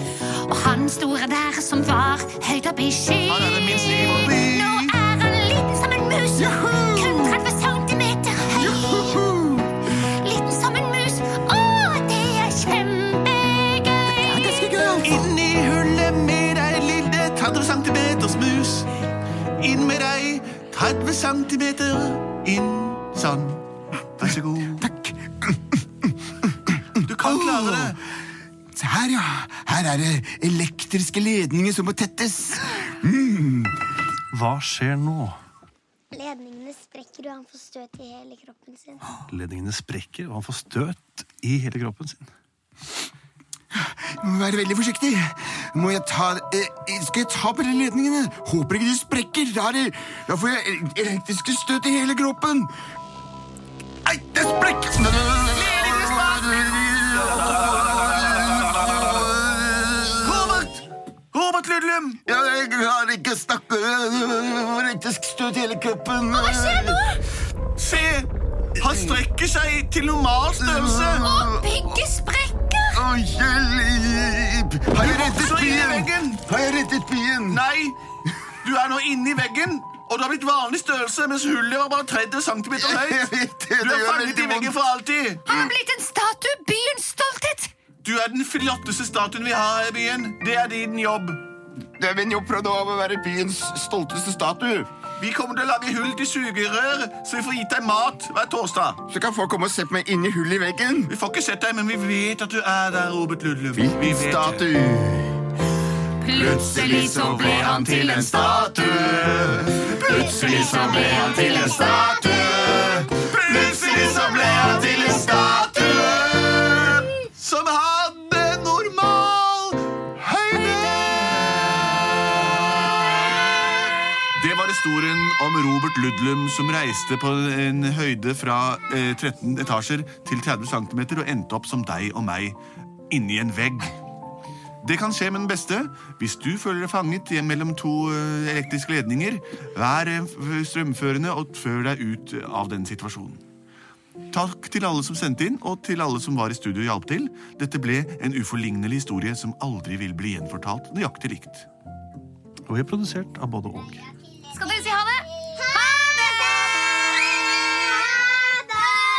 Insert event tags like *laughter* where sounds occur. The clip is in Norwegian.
Og han store der som var høyt opp i sky. Han er det minste i vår by. Nå er han liten som en mus, kun 30 centimeter høy. Liten som en mus, å, det er kjempegøy. Inn i hullet med deg, lille 30 centimeters mus. Inn med deg, 30 centimeter. Inn sånn. Vær så god. Takk. Du kan klare det. Se her, ja. Her er det elektriske ledninger som må tettes. Hva skjer nå? Ledningene sprekker, og han får støt i hele kroppen sin. Ledningene sprekker, og han får støt i hele kroppen sin. Må være veldig forsiktig. Må jeg ta eh, Skal jeg ta på de ledningene? Håper ikke de sprekker. Da, er det, da får jeg elektriske støt i hele kroppen. Nei, det sprekk! Robert! Robert Ludlum! Ja, Jeg klarer ikke å snakke. Elektrisk støt i hele kroppen. Hva skjer nå? Se! Han strekker seg til normal størrelse. Å, Piggy sprekker. Å, hjelp! Har jeg reddet Så inn i byen? veggen! Har jeg reddet byen? Nei, du er nå inni veggen. Og du har blitt vanlig størrelse, mens hullet var bare 30 cm Jeg høyt. vet *laughs* Du er det, det gjør fanget veldig i veggen vondt. for alltid. Han har blitt en statue, byens stolthet. Du er den flotteste statuen vi har her i byen. Det er din jobb. Det er min jobb fra nå av å være byens stolteste statue. Vi kommer til å lage hull til sugerør, så vi får gitt deg mat hver torsdag. Så kan folk komme og se på meg inni hullet i veggen. Vi får ikke sett deg, men vi vet at du er der, Robert Ludlum. Vi Hvilken vet det. statue? Plutselig så ble han til en statue. Plutselig så ble han til en statue. Plutselig så ble han til en statue som hadde normal høyde. Det var historien om Robert Ludlum som reiste på en høyde fra eh, 13 etasjer til 30 cm og endte opp som deg og meg inni en vegg. Det kan skje med den beste. Hvis du føler deg fanget i- mellom to eh, elektriske ledninger, vær eh, f- strømførende og før deg ut eh, av den situasjonen. Takk til alle som sendte inn, og til alle som var i studio og hjalp til. Dette ble en uforlignelig historie som aldri vil bli gjenfortalt nøyaktig likt. Og vi er produsert av både og.